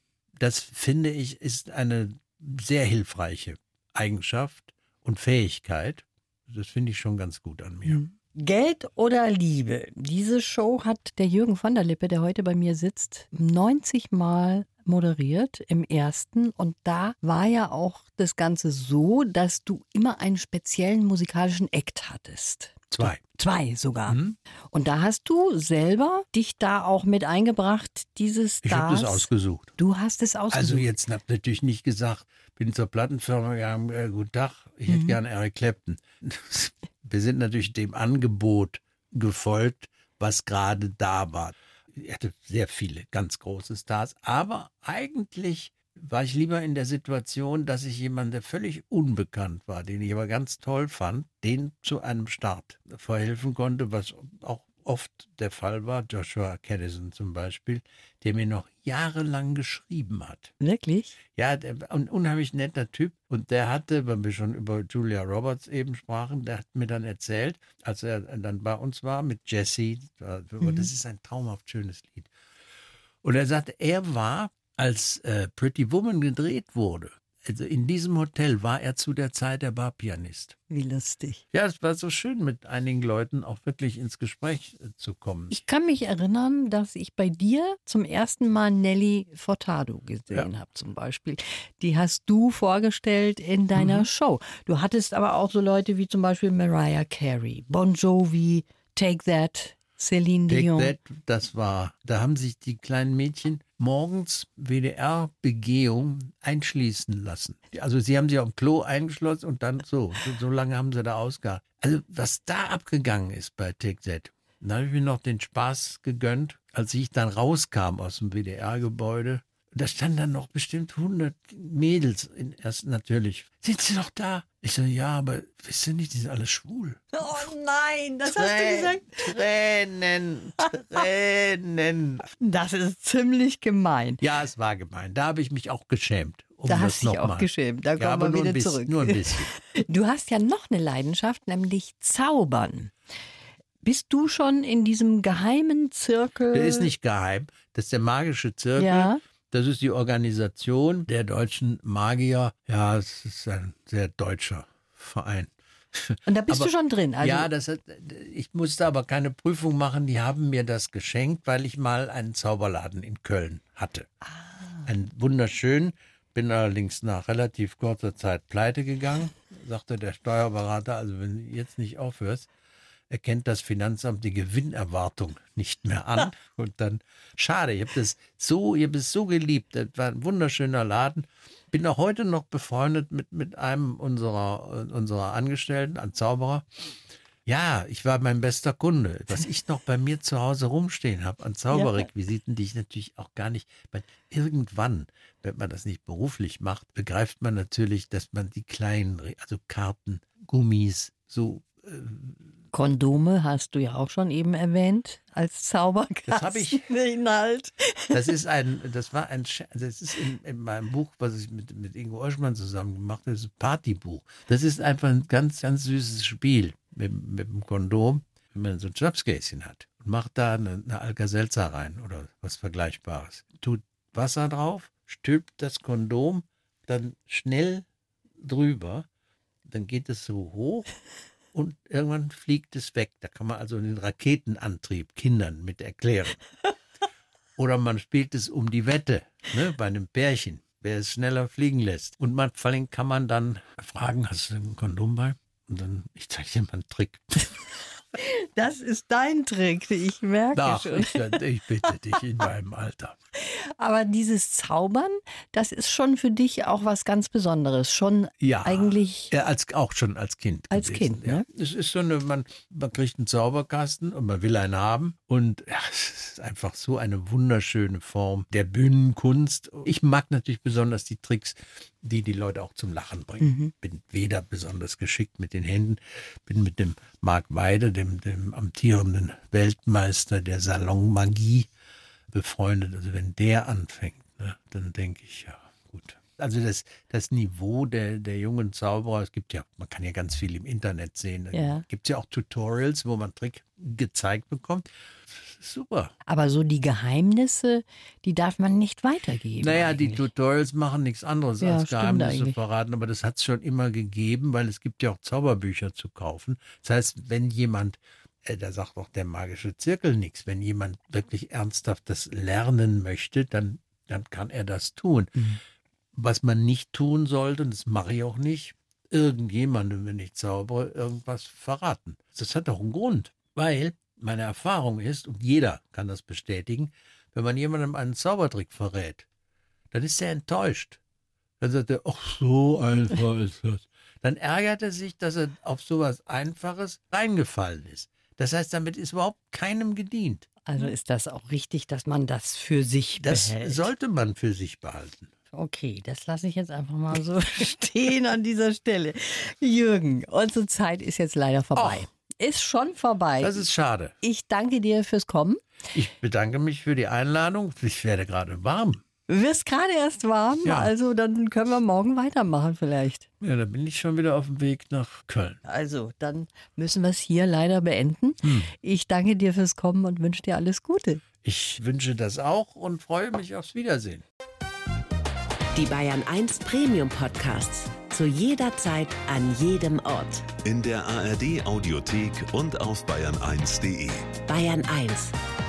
Das finde ich ist eine sehr hilfreiche Eigenschaft und Fähigkeit. Das finde ich schon ganz gut an mir. Geld oder Liebe? Diese Show hat der Jürgen von der Lippe, der heute bei mir sitzt, 90 Mal moderiert im ersten. Und da war ja auch das Ganze so, dass du immer einen speziellen musikalischen Act hattest. Zwei. Zwei sogar. Hm? Und da hast du selber dich da auch mit eingebracht, dieses Ich habe das ausgesucht. Du hast es ausgesucht. Also jetzt habe natürlich nicht gesagt, bin zur Plattenfirma gegangen, äh, guten Tag, ich hätte Mhm. gerne Eric Clapton. Wir sind natürlich dem Angebot gefolgt, was gerade da war. Er hatte sehr viele ganz große Stars, aber eigentlich war ich lieber in der Situation, dass ich jemanden, der völlig unbekannt war, den ich aber ganz toll fand, den zu einem Start verhelfen konnte, was auch oft der Fall war. Joshua Caddison zum Beispiel, der mir noch jahrelang geschrieben hat. Wirklich? Ja, der, ein unheimlich netter Typ. Und der hatte, wenn wir schon über Julia Roberts eben sprachen, der hat mir dann erzählt, als er dann bei uns war mit Jesse, das ist ein traumhaft schönes Lied. Und er sagte, er war, als äh, Pretty Woman gedreht wurde, also in diesem Hotel war er zu der Zeit der Barpianist. Wie lustig. Ja, es war so schön, mit einigen Leuten auch wirklich ins Gespräch äh, zu kommen. Ich kann mich erinnern, dass ich bei dir zum ersten Mal Nelly Furtado gesehen habe, zum Beispiel. Die hast du vorgestellt in deiner Mhm. Show. Du hattest aber auch so Leute wie zum Beispiel Mariah Carey, Bon Jovi, Take That, Celine Dion. That, das war, da haben sich die kleinen Mädchen morgens WDR-Begehung einschließen lassen. Also sie haben sich auf dem Klo eingeschlossen und dann so, so, so lange haben sie da ausgehalten. Also was da abgegangen ist bei Take That, da habe ich mir noch den Spaß gegönnt, als ich dann rauskam aus dem WDR-Gebäude. Da standen dann noch bestimmt 100 Mädels in erst natürlich. Sind sie noch da? Ich so, ja, aber wisst ihr nicht, die sind alle schwul. Oh nein, das Trä- Tränen, Tränen. Das ist ziemlich gemein. Ja, es war gemein. Da habe ich mich auch geschämt. Um Da das hast du dich auch mal. geschämt. Da ja, kommen aber wir nur wieder ein bisschen, zurück. Nur ein bisschen. Du hast ja noch eine Leidenschaft, nämlich Zaubern. Bist du schon in diesem geheimen Zirkel? Der ist nicht geheim. Das ist der magische Zirkel. Ja. Das ist die Organisation der deutschen Magier. Ja, es ist ein sehr deutscher Verein. Und da bist Aber- du schon drin. Also, ja, das ich musste aber keine Prüfung machen. Die haben mir das geschenkt, weil ich mal einen Zauberladen in Köln hatte. Ah. Ein wunderschön. Bin allerdings nach relativ kurzer Zeit pleite gegangen, sagte der Steuerberater. Also wenn du jetzt nicht aufhörst, erkennt das Finanzamt die Gewinnerwartung nicht mehr an. Und dann, schade, ich habe das so, ich habe es so geliebt. Das war ein wunderschöner Laden. Bin auch heute noch befreundet mit, mit einem unserer, äh, unserer Angestellten, ein Zauberer. Ja, ich war mein bester Kunde. Was ich noch bei mir zu Hause rumstehen habe an Zauberrequisiten, die ich natürlich auch gar nicht. Weil irgendwann, wenn man das nicht beruflich macht, begreift man natürlich, dass man die kleinen, also Karten, Gummis, so Kondome hast du ja auch schon eben erwähnt als Zauberkasten. Das hab ich. Inhalt. Das ist ein, das war ein, das ist in, in meinem Buch, was ich mit, mit Ingo Oschmann zusammen gemacht habe, das ist ein Partybuch. Das ist einfach ein ganz, ganz süßes Spiel mit, mit dem Kondom, wenn man so ein Schnapsgläschen hat und macht da eine, eine Alka-Seltzer rein oder was Vergleichbares. Tut Wasser drauf, stülpt das Kondom dann schnell drüber, dann geht es so hoch und irgendwann fliegt es weg. Da kann man also den Raketenantrieb Kindern mit erklären. Oder man spielt es um die Wette, ne, bei einem Pärchen, wer es schneller fliegen lässt. Und man, vor allem kann man dann fragen, hast du ein Kondom bei? Und dann, ich zeige dir mal einen Trick. Das ist dein Trick, ich merke Ach, schon. ich, ich bitte dich in meinem Alter. Aber dieses Zaubern, das ist schon für dich auch was ganz Besonderes. Schon Ja, eigentlich. Ja, als, auch schon als Kind. Als gewesen, Kind, ja. ne? Es ist so eine, man, man kriegt einen Zauberkasten und man will einen haben. Und ja, es ist einfach so eine wunderschöne Form der Bühnenkunst. Ich mag natürlich besonders die Tricks, die die Leute auch zum Lachen bringen. Bin weder besonders geschickt mit den Händen, bin mit dem Marc Weide, dem, dem amtierenden Weltmeister der Salonmagie, befreundet. Also wenn der anfängt, ne, dann denke ich, ja, gut. Also das, das Niveau der, der jungen Zauberer, es gibt ja, man kann ja ganz viel im Internet sehen. Ja. Gibt ja auch Tutorials, wo man Trick gezeigt bekommt. Super. Aber so die Geheimnisse, die darf man nicht weitergeben. Naja, die eigentlich. Tutorials machen nichts anderes Ja, als Geheimnisse eigentlich. verraten, aber das hat es schon immer gegeben, weil es gibt ja auch Zauberbücher zu kaufen. Das heißt, wenn jemand, äh, da sagt auch der magische Zirkel nichts, wenn jemand wirklich ernsthaft das lernen möchte, dann, dann kann er das tun. Mhm. Was man nicht tun sollte, und das mache ich auch nicht, irgendjemandem, wenn ich zaubere, irgendwas verraten. Das hat doch einen Grund, weil meine Erfahrung ist, und jeder kann das bestätigen, wenn man jemandem einen Zaubertrick verrät, dann ist er enttäuscht. Dann sagt er, ach so einfach ist das. Dann ärgert er sich, dass er auf sowas Einfaches reingefallen ist. Das heißt, damit ist überhaupt keinem gedient. Also ist das auch richtig, dass man das für sich Das behält. sollte man für sich behalten. Okay, das lasse ich jetzt einfach mal so stehen an dieser Stelle. Jürgen, unsere Zeit ist jetzt leider vorbei. Ist schon vorbei. Das ist schade. ich danke dir fürs Kommen. Ich bedanke mich für die Einladung. Ich werde gerade warm. Du wirst gerade erst warm, Ja. also dann können wir morgen weitermachen vielleicht. Ja, da bin ich schon wieder auf dem Weg nach Köln. Also, dann müssen wir es hier leider beenden. Ich danke dir fürs Kommen und wünsche dir alles Gute. Ich wünsche das auch und freue mich aufs Wiedersehen. Die Bayern 1 Premium Podcasts. Zu jeder Zeit, an jedem Ort. In der ARD Audiothek und auf bayern1.de. Bayern 1